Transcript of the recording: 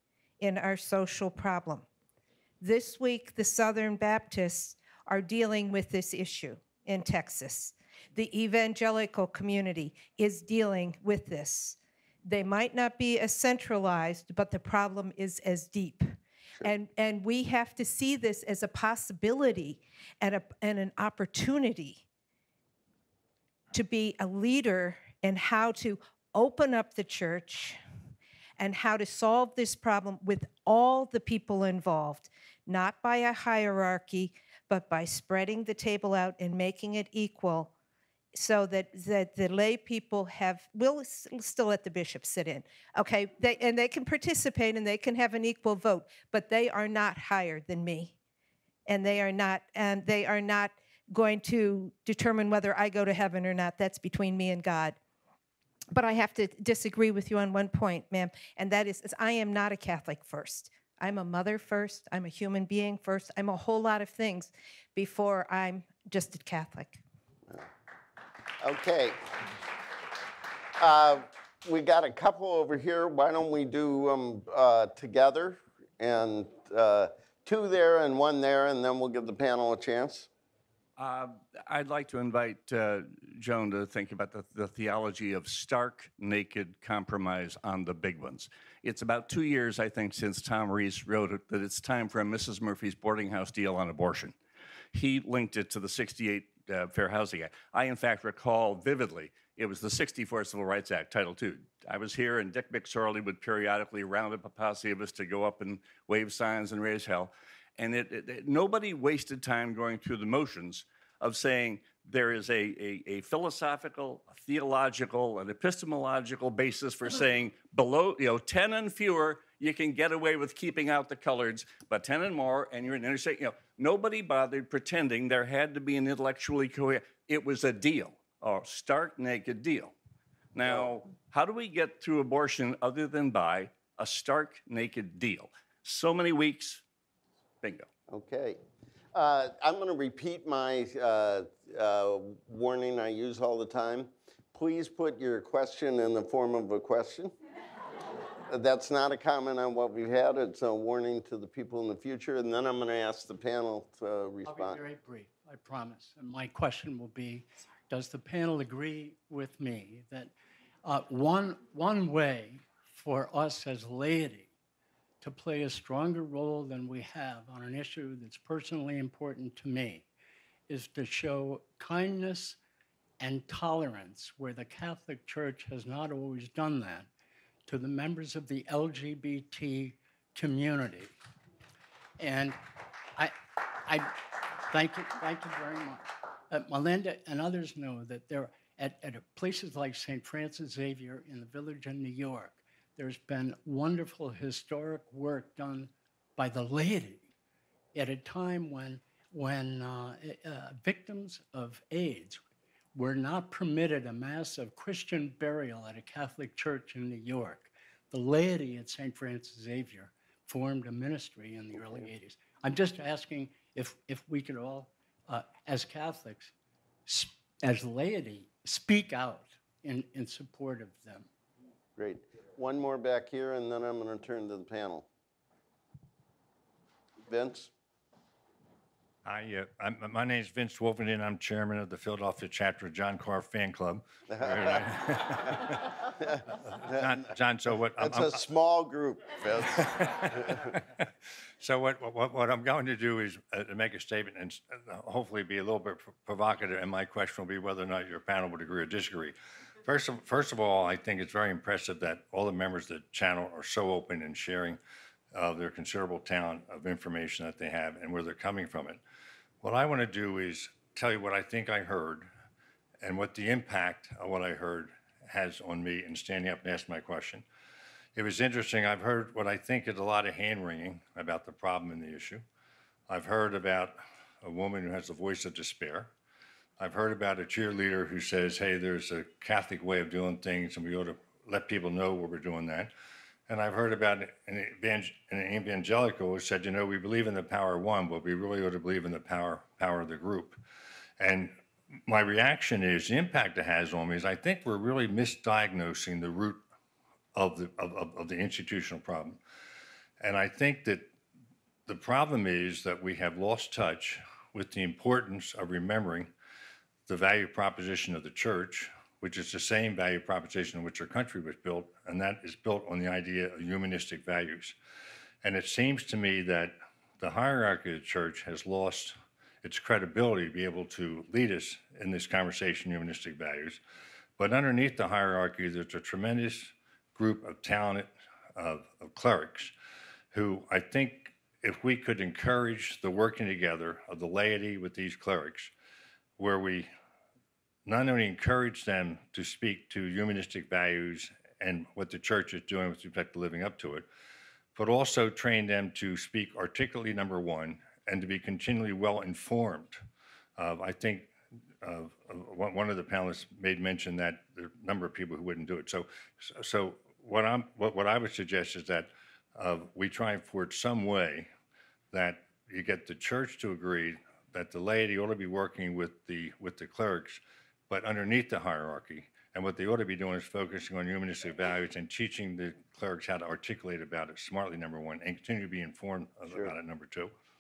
in our social problem. This week, the Southern Baptists are dealing with this issue in Texas. The evangelical community is dealing with this. They might not be as centralized, but the problem is as deep. And, and we have to see this as a possibility and, a, and an opportunity to be a leader in how to open up the church and how to solve this problem with all the people involved, not by a hierarchy, but by spreading the table out and making it equal so that, that the lay people have, we'll still let the bishops sit in, okay? They, and they can participate and they can have an equal vote, but they are not higher than me. And they are not, and they are not going to determine whether I go to heaven or not. That's between me and God. But I have to disagree with you on one point, ma'am, and that is, is I am not a Catholic first. I'm a mother first. I'm a human being first. I'm a whole lot of things before I'm just a Catholic. Okay. Uh, we got a couple over here. Why don't we do them uh, together? And uh, two there and one there, and then we'll give the panel a chance. Uh, I'd like to invite uh, Joan to think about the, the theology of stark, naked compromise on the big ones. It's about two years, I think, since Tom Reese wrote it, that it's time for a Mrs. Murphy's boarding house deal on abortion. He linked it to the 68 uh, Fair Housing Act. I, in fact, recall vividly it was the 64 Civil Rights Act, Title II. I was here, and Dick McSorley would periodically round up a posse of us to go up and wave signs and raise hell. And it, it, it- nobody wasted time going through the motions of saying there is a, a, a philosophical, theological, and epistemological basis for saying below, you know, 10 and fewer you can get away with keeping out the coloreds, but 10 and more, and you're in interstate, you know, nobody bothered pretending there had to be an intellectually coherent, it was a deal, a stark naked deal. Now, how do we get through abortion other than by a stark naked deal? So many weeks, bingo. Okay. Uh, I'm going to repeat my uh, uh, warning I use all the time. Please put your question in the form of a question. That's not a comment on what we've had. It's a warning to the people in the future. And then I'm going to ask the panel to respond. I'll be very brief, I promise. And my question will be, does the panel agree with me that uh, one, one way for us as laity to play a stronger role than we have on an issue that's personally important to me is to show kindness and tolerance where the Catholic Church has not always done that to the members of the LGBT community. And I, I, thank you, thank you very much. Uh, Melinda and others know that there, at, at places like St. Francis Xavier in the village in New York, there's been wonderful historic work done by the laity at a time when, when uh, uh, victims of AIDS were not permitted a mass of Christian burial at a Catholic church in New York. The laity at St. Francis Xavier formed a ministry in the early 80s. I'm just asking if, if we could all, uh, as Catholics, as laity, speak out in, in support of them. Great. One more back here, and then I'm going to turn to the panel. Vince? I, uh, I'm, my name's Vince Wolfenden. I'm chairman of the Philadelphia chapter of John Carr Fan Club. John, John, so what? I'm- It's I'm- a small group, Vince. So what, what, what I'm going to do is uh, to make a statement and uh, hopefully be a little bit pr- provocative, and my question will be whether or not your panel would agree or disagree. First of, first of all, I think it's very impressive that all the members of the channel are so open and sharing uh, their considerable talent of information that they have and where they're coming from it. What I want to do is tell you what I think I heard and what the impact of what I heard has on me in standing up and asking my question. It was interesting. I've heard what I think is a lot of hand wringing about the problem and the issue. I've heard about a woman who has a voice of despair. I've heard about a cheerleader who says, hey, there's a Catholic way of doing things and we ought to let people know where we're doing that. And I've heard about an, an evangelical who said, you know, we believe in the power of one, but we really ought to believe in the power, power of the group. And my reaction is the impact it has on me is I think we're really misdiagnosing the root of the, of, of, of the institutional problem. And I think that the problem is that we have lost touch with the importance of remembering the value proposition of the church, which is the same value proposition on which our country was built, and that is built on the idea of humanistic values. And it seems to me that the hierarchy of the church has lost its credibility to be able to lead us in this conversation, humanistic values. But underneath the hierarchy, there's a tremendous group of talented of, of clerics who I think if we could encourage the working together of the laity with these clerics, where we not only encourage them to speak to humanistic values and what the church is doing with respect to living up to it, but also train them to speak articulately, number one, and to be continually well informed. Uh, I think uh, one of the panelists made mention that there are a number of people who wouldn't do it. So, so what I'm, what, what I would suggest is that uh, we try forge some way that you get the church to agree that the laity ought to be working with the, with the clerics, but underneath the hierarchy. And what they ought to be doing is focusing on humanistic values and teaching the clerics how to articulate about it smartly, number one, and continue to be informed of- about it, number two.